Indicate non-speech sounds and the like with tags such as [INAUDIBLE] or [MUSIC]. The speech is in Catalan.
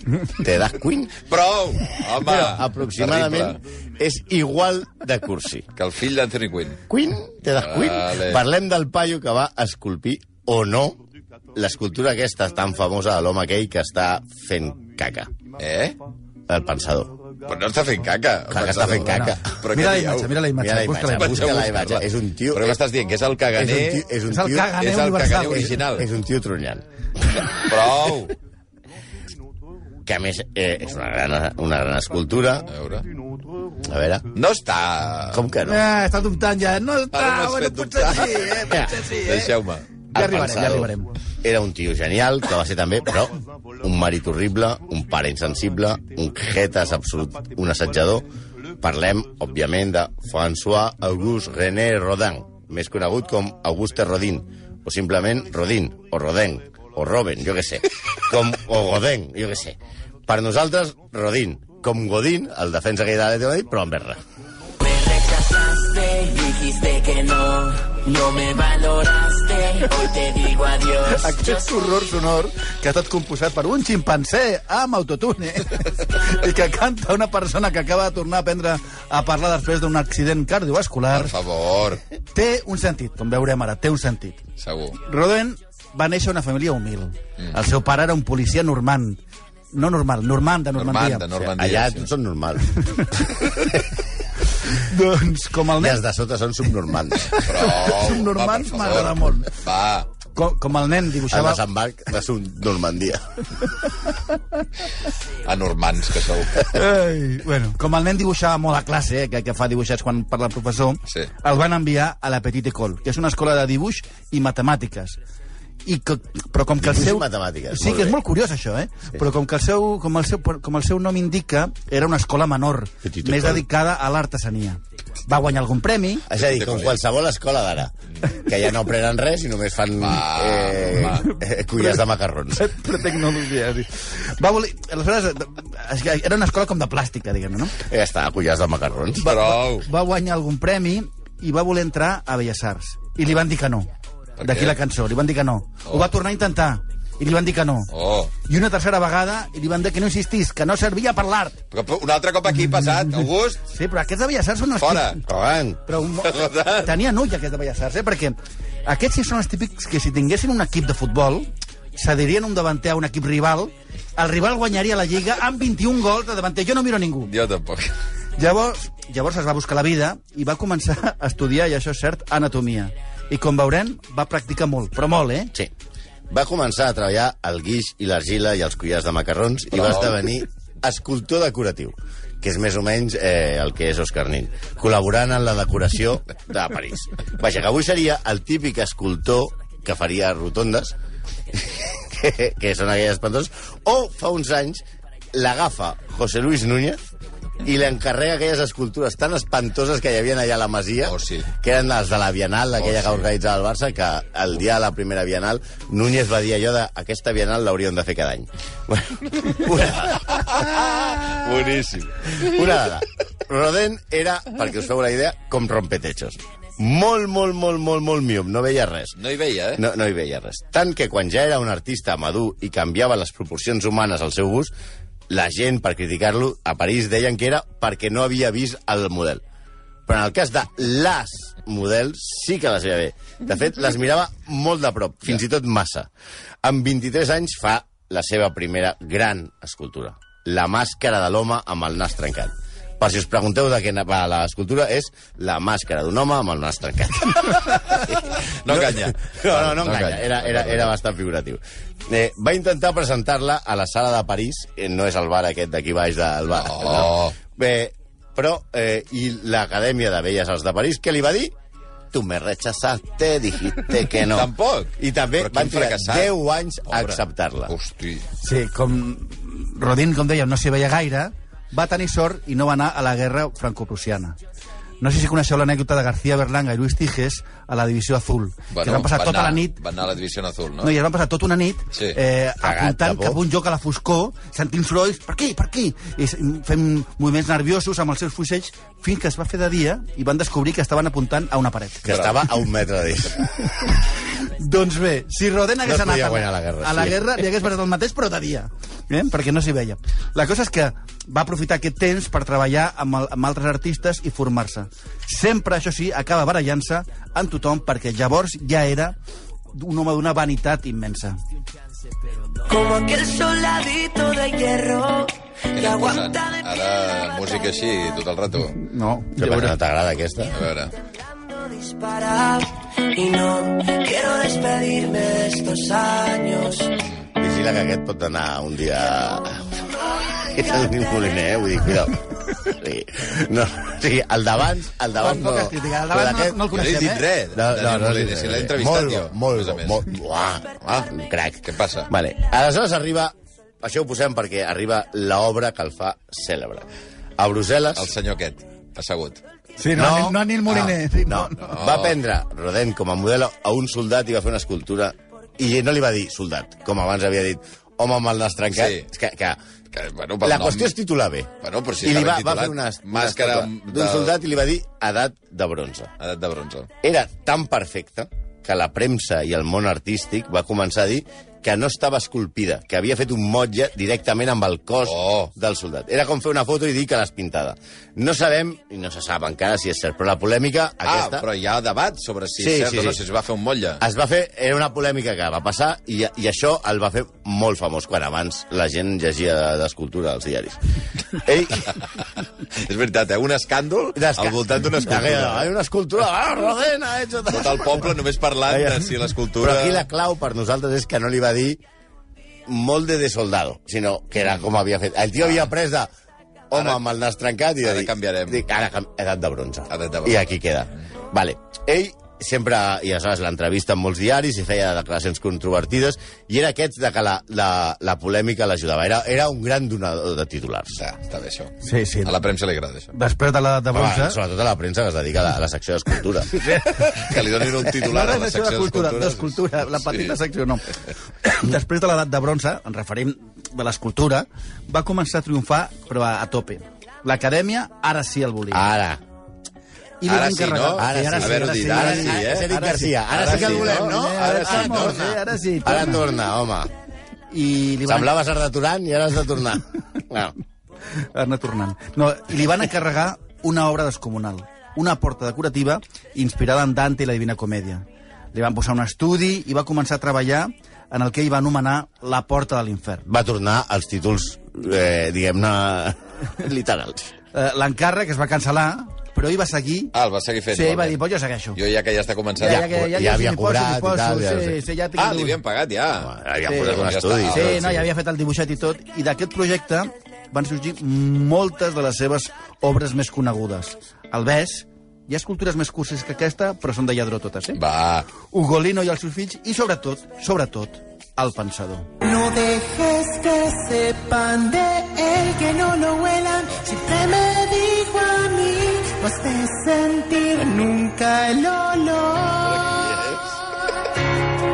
Te das Quinn? Prou! Home! Però aproximadament Terrible. és igual de cursi. Que el fill d'Anthony Quinn. Queen, te das Queen? Vale. Parlem del paio que va esculpir, o no, l'escultura aquesta tan famosa de l'home aquell que està fent caca. Eh? El pensador. Però no està fent caca. el Clar que està pensador. fent caca. mira Però què la dieu? imatge, mira la imatge, Mira la busca la imatge, imatge. busca la imatge. És un tio... Però què m'estàs dient? Que és el és caganer... un tio, és un És el tio, caganer és el caganer universal. original. és un tio trullant. Prou! Que a més eh, és una gran, una gran escultura. A veure... A veure... No està... Com que no? Eh, està dubtant ja, no està, Ara m'has bueno, fet potser dubtar. sí, eh, potser sí, eh? Deixeu-me. Ja El arribarem, pensador ja arribarem. Era un tio genial, que va ser també, però un marit horrible, un pare insensible, un jetes absolut, un assetjador. Parlem, òbviament, de François Auguste René Rodin, més conegut com Auguste Rodin, o simplement Rodin, o Rodin, o Robin, jo que sé, com, o Godin, jo que sé. Per nosaltres, Rodin, com Godin, el defensa que hi ha de l'Atlètic de Madrid, però en verra. Me rechazaste, dijiste que no, no me valoraste, hoy te digo adiós. Aquest horror sonor que ha estat composat per un ximpancé amb autotune eh? [LAUGHS] i que canta una persona que acaba de tornar a aprendre a parlar després d'un accident cardiovascular Per favor, té un sentit, com veurem ara, té un sentit. segur. Roden va néixer a una família humil. El seu pare era un policia normand. No normal, normand de Normandia. Normanda, Allà Normandia. sí. tots són normals. Doncs com el I nen... els de sota són subnormals. [LAUGHS] Prou, Són normals, va, per favor. m'agrada molt. Va, Com, com el nen El dibuixava... desembarc de Sud Normandia. anormans que sou. Ai, bueno, com el nen dibuixava molt a classe, eh, que, que fa dibuixats quan parla el professor, Sí. el van enviar a la Petite École, que és una escola de dibuix i matemàtiques. I que, però com que el Dibuix i seu... matemàtiques, Sí, molt que és bé. molt curiós, això, eh? Sí. Però com que el seu, com el seu, com el seu nom indica, era una escola menor, Petite més École. dedicada a l'artesania. va guanyar algun premi. És a dir, com qualsevol escola d'ara, que ja no prenen res i només fan eh, eh, cullers de macarrons. Però tecnologia. Sí. Va voler... Aleshores, és que era una escola com de plàstica, diguem-ne, no? Ja està, cullers de macarrons. Mm. Prou. Va guanyar algun premi i va voler entrar a Belles Arts. I li van dir que no. D'aquí què? la cançó, li van dir que no. Ho va tornar a intentar i li van dir que no. Oh. I una tercera vegada i li van dir que no insistís, que no servia per l'art. Però Un altre cop aquí passat, August, Sí, però aquests de Belles Arts són els fora. típics- Rogan, Però [LAUGHS] un... Escolta. Tenien ull aquests de Belles Arts, eh? perquè aquests sí són els típics que si tinguessin un equip de futbol cedirien un davanter a un equip rival, el rival guanyaria la Lliga amb 21 gols de davanter. Jo no miro ningú. Jo tampoc. Llavors, llavors es va buscar la vida i va començar [LAUGHS] a estudiar, i això és cert, anatomia. I com veurem, va practicar molt, però molt, eh? sí. Va començar a treballar el guix i l'argila i els cullers de macarrons i va esdevenir escultor decoratiu que és més o menys eh, el que és Oscar Nin, col·laborant en la decoració de París. Vaja, que avui seria el típic escultor que faria rotondes, [LAUGHS] que, que són aquelles espantoses, o fa uns anys l'agafa José Luis Núñez i li encarrega aquelles escultures tan espantoses que hi havia allà a la Masia, Oh, sí. que eren les de la Bienal, aquella oh, sí. que organitzava el Barça, que el dia de la primera Bienal Núñez va dir allò de aquesta Bienal l'hauríem de fer cada any. [LAUGHS] Una, Boníssim. una dada. Roden era, perquè us feu la idea, com rompetechos. Molt, molt, molt, molt, molt miop, no veia res. No hi veia, eh? No, no hi veia res. Tant que quan ja era un artista madur i canviava les proporcions humanes al seu gust, la gent, per criticar-lo, a París deien que era perquè no havia vist el model. Però en el cas de les models, sí que les veia bé. De fet, les mirava molt de prop, fins i tot massa. Amb 23 anys fa la seva primera gran escultura, la màscara de l'home amb el nas trencat. Per si us pregunteu de què va l'escultura, és la màscara d'un home amb el nas trencat. [LAUGHS] No enganya. No, no, no enganya. Era, era, era bastant figuratiu. Eh, va intentar presentar-la a la sala de París. Eh, no és el bar aquest d'aquí baix del bar. No. Eh, però, eh, i l'Acadèmia de Belles Arts de París, què li va dir? Tu me rechazaste, dijiste que no. [LAUGHS] Tampoc. I també Però quin van trigar fracassat. 10 anys a Pobre. acceptar-la. Hosti. Sí, com Rodin, com dèiem, no s'hi veia gaire, va tenir sort i no va anar a la guerra franco-prussiana. No sé si coneixeu l'anècdota de García Berlanga i Luis Tiges a la Divisió Azul, bueno, que es van passar va tota anar, la nit... Va anar a la divisió en azul, no? No, i es van passar tota una nit Sí. eh, Cagat de apuntant por. cap a un lloc a la foscor, sentint sorolls, per aquí, per aquí, i s- fent moviments nerviosos amb els seus fusells, fins que es va fer de dia i van descobrir que estaven apuntant a una paret. Que estava a un metre [LAUGHS] d'ell. Doncs bé, si Roden No hagués es anat podia a guanyar la guerra, a la sí. guerra li hagués passat el mateix, però de dia, eh? perquè no s'hi veia. La cosa és que va aprofitar aquest temps per treballar amb, el, amb altres artistes i formar-se. Sempre, això sí, acaba barallant-se amb tothom, perquè llavors ja era un home d'una vanitat immensa. Como aquel soldadito de hierro que Quina aguanta cosa. de Ara, música així, tot el rato. No, Què passa, no t'agrada aquesta? A veure. disparar y no quiero despedirme de estos años. Vigila que aquest pot anar un dia... És el Nil Moliner, eh? Vull dir, cuidao. Sí. No, sí, el d'abans, el d'abans Tampoc no. es critica, el Però d'abans no- aquest- no el Jo no he coneixem, dit eh? res. No, no, no, Moliner, no, si no, l'he no. entrevistat molt jo. bo, Molt Més a bo, més. molt Uah, ah, un crac. Què passa? Vale. Aleshores arriba... Això ho posem perquè arriba l'obra que el fa cèlebre. A Brussel·les... El senyor aquest, assegut. Sí, no, no, no Nil Moliner. No, sí, no, no. Oh. Va prendre Rodin com a model a un soldat i va fer una escultura i no li va dir soldat, com abans havia dit home amb el nas trencat. Sí. És Que, que, Que, bueno, pel la nom- qüestió és titular bé. Bueno, però si I li va, estava va titulat, fer una, una màscara estàtua amb- d'un de- soldat i li va dir edat de bronze. Edat de bronze. Era tan perfecta que la premsa i el món artístic va començar a dir que no estava esculpida, que havia fet un motlle directament amb el cos Oh. del soldat. Era com fer una foto i dir que l'has pintada. No sabem, i no se sap encara si és cert, però la polèmica aquesta... Ah, però hi ha debat sobre si Sí, és cert sí, o no, sí. si es va fer un motlle. Es va fer, era una polèmica que va passar i, i això el va fer molt famós quan abans la gent llegia d'escultura als diaris. Ell, [LAUGHS] és veritat, eh? Un escàndol al voltant d'una escultura. Hi una escultura, ah, Rodena, ha hecho... Tot el poble només parlant de si l'escultura... Però aquí la clau per nosaltres és que no li va dir molde de soldado, sinó que era com havia fet. El tio havia pres de home Ara- amb el nas trencat i de ara dir... canviarem. Dic, ara, cam- edat de bronze. Edat de bronze. I aquí queda. Vale. Ell sempre, ja saps, l'entrevista en molts diaris i feia declaracions controvertides i era aquest de que la, la, la polèmica l'ajudava. Era, era un gran donador de titulars. Ja, Ah, està bé, això. Sí, sí. A la premsa li agrada, [LAUGHS] això. Després de la de Però, bronze... va, sobretot a la premsa que es dedica a la, a la secció d'escultura. Que li donin un titular no, a no, la secció secció de cultura, d'escultura, d'escultura. la petita Sí. [COUGHS] secció, no. Després de l'edat de bronze, en referent de l'escultura, va començar a triomfar, però a, a tope. L'acadèmia, ara sí el volia. Ara. I li Ah, Ara van sí, carregar- no? Ara sí, haver-ho dit, ara sí, eh? Cedric Ara sí. Garcia, ara, Ara sí que sí, el volem, no? no? Ara sí, torna. Ara sí, Ara torna. torna, home. I li van Semblaves Arda Turan i ara has de tornar. Bueno, anar tornant. No, i li van encarregar una obra descomunal, una porta decorativa inspirada en Dante i la Divina Comèdia. Li van posar un estudi i va començar a treballar en el que ell va anomenar la porta de l'infern. va tornar als títols, eh, diguem-ne, [LAUGHS] literals. Eh, L'encàrrec es va cancel·lar, però ell va seguir... Ah, el va seguir fent. sí, ell va igualment. dir, pues jo segueixo. Jo ja que ja està començant... Ja, ja, ja havia si m'hi poso, cobrat m'hi i poso, tal, ja sí, sé. sí, ja tinc Ah, el- li havien pagat, ja. Havia Sí. posat un Ja estudi. està. Sí, no, ja havia fet el dibuixet i tot, i d'aquest projecte van sorgir moltes de les seves obres més conegudes. El Ves, hi ha escultures més curses que aquesta, però són de lladró totes, eh? Va, Ugolino i els seus fills, i sobretot, sobretot, el pensador. No dejes que sepan de él que no lo huelan. Siempre me dijo a mí, no has de sentir nunca el olor.